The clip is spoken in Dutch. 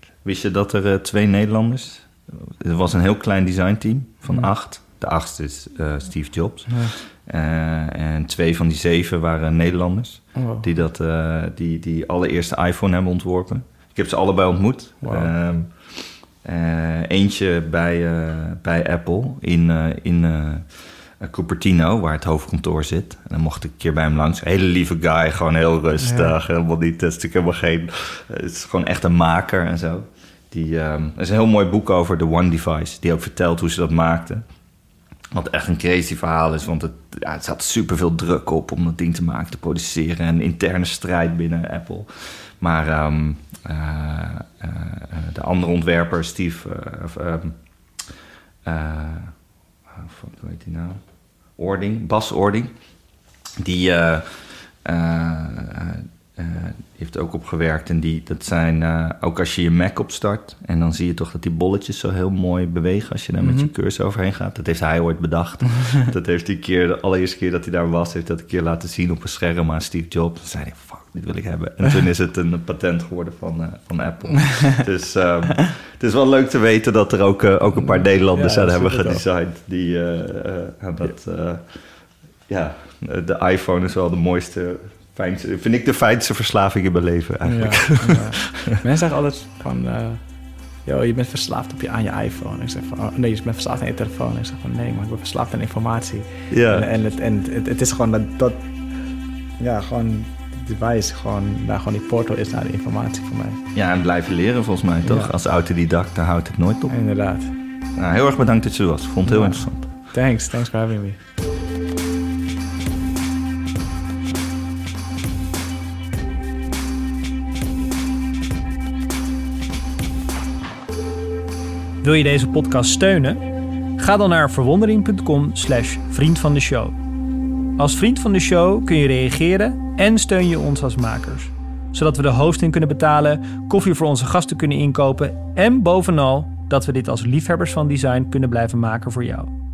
Wist je dat er uh, twee Nederlanders... Er was een heel klein designteam van acht. De achtste is Steve Jobs. Ja. en twee van die zeven waren Nederlanders. Oh. Die, dat, die die allereerste iPhone hebben ontworpen. Ik heb ze allebei ontmoet. Wow. Ehm, eentje bij, bij Apple in, in Cupertino, waar het hoofdkantoor zit. En dan mocht ik een keer bij hem langs. Hele lieve guy, gewoon heel rustig. Ja. Helemaal niet, het is natuurlijk helemaal geen... Het is gewoon echt een maker en zo. Die, um, er is een heel mooi boek over de One Device. Die ook vertelt hoe ze dat maakten. Wat echt een crazy verhaal is, want het, ja, het zat super veel druk op om dat ding te maken, te produceren. En interne strijd binnen Apple. Maar um, uh, uh, de andere ontwerper, Steve, of, um, hoe heet hij nou? Ording, Bas Ording, die uh, heeft ook opgewerkt. En die, dat zijn ook als je je Mac opstart. En dan zie je toch dat die bolletjes zo heel mooi bewegen als je daar met je mhm. cursor overheen gaat. Dat heeft hij ooit bedacht. dat heeft hij keer, de allereerste keer dat hij daar was, heeft dat een keer laten zien op een scherm aan Steve Jobs. Dan zei hij, dit wil ik hebben. En toen is het een patent geworden van, uh, van Apple. dus um, het is wel leuk te weten dat er ook, ook een paar Nederlanders ja, aan hebben gedesigned. Die aan dat, ja, de iPhone is wel de mooiste fijnste, vind ik de fijnste verslaving in mijn leven eigenlijk. Ja. Mensen zeggen altijd van, uh, yo, je bent verslaafd op je, aan je iPhone. Ik zeg van, oh, nee, je bent verslaafd aan je telefoon. Ik zeg van, nee, maar ik ben verslaafd aan informatie. Ja. En, en, het, en het, het, is gewoon dat, dat ja, gewoon device, gewoon, nou, gewoon die portal is naar de informatie voor mij. Ja, en blijven leren volgens mij, toch? Als autodidact, daar houdt het nooit op. Inderdaad. Nou, heel erg bedankt dat je er was. Vond het heel interessant. Thanks, thanks for having me. Wil je deze podcast steunen? Ga dan naar verwondering.com slash vriend van de show. Als vriend van de show kun je reageren en steun je ons als makers. Zodat we de hosting kunnen betalen, koffie voor onze gasten kunnen inkopen en bovenal dat we dit als liefhebbers van design kunnen blijven maken voor jou.